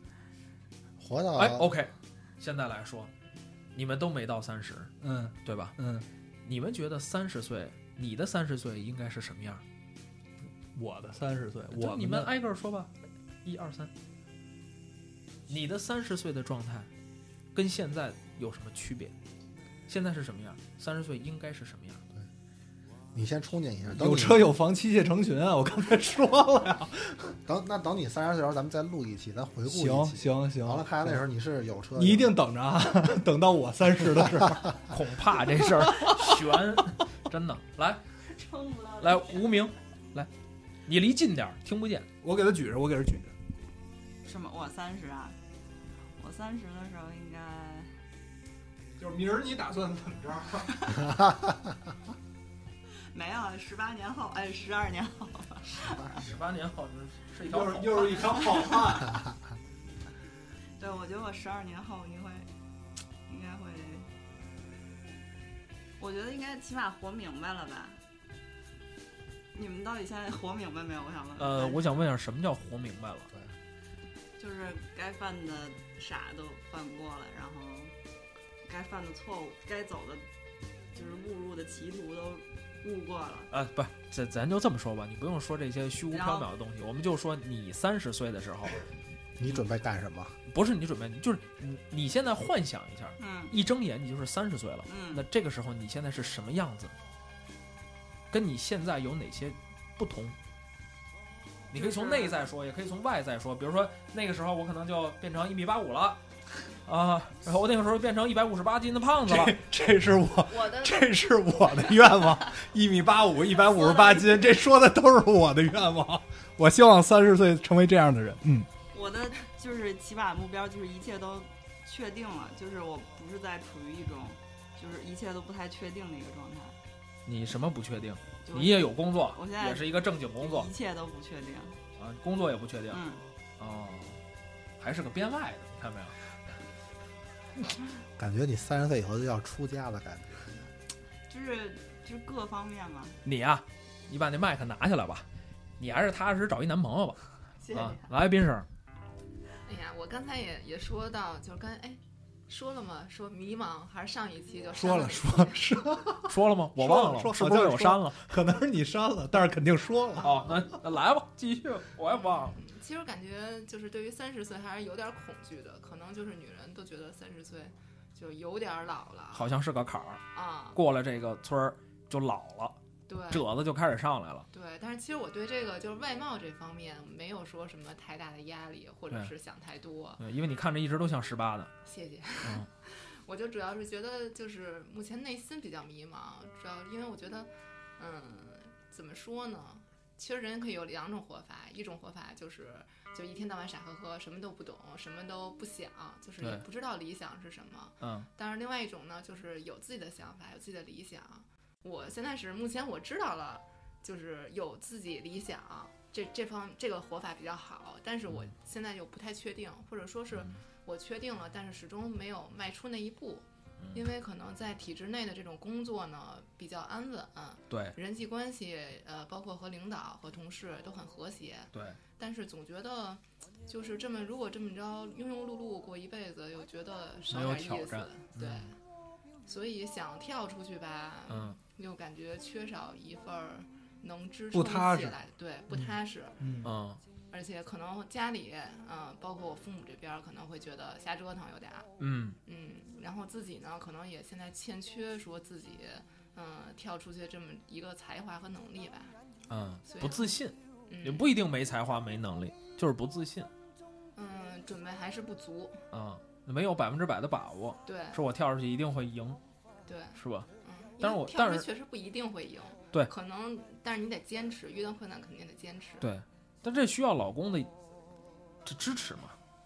活到哎，OK，现哦在来说，你们都没到三十，嗯对吧？嗯，你们觉得三十岁，你的三十岁应该是什么样？我的三十岁，就我你们的挨个儿说吧，一二三，你的三十岁的状态跟现在有什么区别？现在是什么样？三十岁应该是什么样？你先憧憬一下，等有你车有房、妻妾成群啊！我刚才说了呀。等那等你三十岁的时候，咱们再录一期，咱回顾一期。行行行，完了，看来那时候候你是有车，你一定等着啊，等到我三十的时候。 恐怕这事儿 悬，真的。来撑不到。来，无名，来，你离近点儿，听不见。我给他举着，我给他举着。什么？我三十啊？我三十的时候应该就是明儿你打算怎么着？没有，十八年后，哎，十二年后，十八年后是一又是又是一条好 汉。对我觉得我十二年后你会，应该会，我觉得应该起码活明白了吧？你们到底现在活明白没有？我想问。呃，我想问一下，什么叫活明白了？就是该犯的傻都犯过了，然后该犯的错误、该走的，就是误入的歧途都悟过了。啊，不是，咱咱就这么说吧，你不用说这些虚无缥缈的东西，我们就说你三十岁的时候，你准备干什么？不是你准备，就是你你现在幻想一下，嗯一睁眼你就是三十岁了，嗯，那这个时候你现在是什么样子？跟你现在有哪些不同？你可以从内在说，也可以从外在说。比如说那个时候我可能就变成一米八五了，啊，然后我那个时候变成一百五十八斤的胖子了，这是我，我的 这是我的愿望，一米八五，一百五十八斤，这说的都是我的愿望。我希望三十岁成为这样的人。嗯，我的就是起码目标就是一切都确定了，就是我不是在处于一种就是一切都不太确定的一个状态。你什么不确定？就你也有工作我现，在也是一个正经工作一切都不确定。啊，工作也不确定。嗯，哦，还是个编外的，你看没有？感觉你三十岁以后就要出家的感觉。就是就是各方面嘛。你呀、你把那麦克拿下来吧，你还是踏踏实实找一男朋友吧。谢谢啊你。，来，斌婶，哎呀，我刚才也也说到，就是刚才哎，说了吗？说迷茫还是上一期就说了了说说，说了吗？我说了忘说了是不是我删了？可能是你删了，但是肯定说了。 哦，那那来吧，继续，我也忘了。嗯其实我感觉就是对于三十岁还是有点恐惧的，可能就是女人都觉得三十岁就有点老了。好像是个坎儿，啊，过了这个村儿就老了，对褶子就开始上来了。对，但是其实我对这个就是外貌这方面没有说什么太大的压力，或者对是想太多。对，因为你看着一直都像十八的。谢谢。嗯 我就主要是觉得，就是目前内心比较迷茫，主要因为我觉得，嗯，怎么说呢？其实人可以有两种活法，一种活法就是就一天到晚傻呵呵，什么都不懂，什么都不想，就是也对不知道理想是什么。嗯，但是另外一种呢，就是有自己的想法，有自己的理想。我现在是目前我知道了，就是有自己理想这这方这个活法比较好，但是我现在又不太确定，或者说是嗯我确定了，但是始终没有迈出那一步嗯，因为可能在体制内的这种工作呢比较安稳，对人际关系呃包括和领导和同事都很和谐，对，但是总觉得就是这么，如果这么着庸庸碌碌过一辈子，又觉得少没有点挑意思战，对嗯。所以想跳出去吧，嗯，又感觉缺少一份儿能支不撑踏起实来，对，不嗯踏实。嗯，嗯而且可能家里，嗯，包括我父母这边儿可能会觉得瞎折腾有点儿，嗯嗯，然后自己呢，可能也现在欠缺说自己，嗯，跳出去这么一个才华和能力吧，嗯所，以不自信也嗯不一定没才华没能力，就是不自信。嗯，准备还是不足，嗯，没有百分之百的把握，对是我跳出去一定会赢，对，是吧？嗯，因但是为我跳但出去是确实不一定会赢，对可能，但是你得坚持，遇到困难肯定得坚持，对，但这需要老公的这支持吗？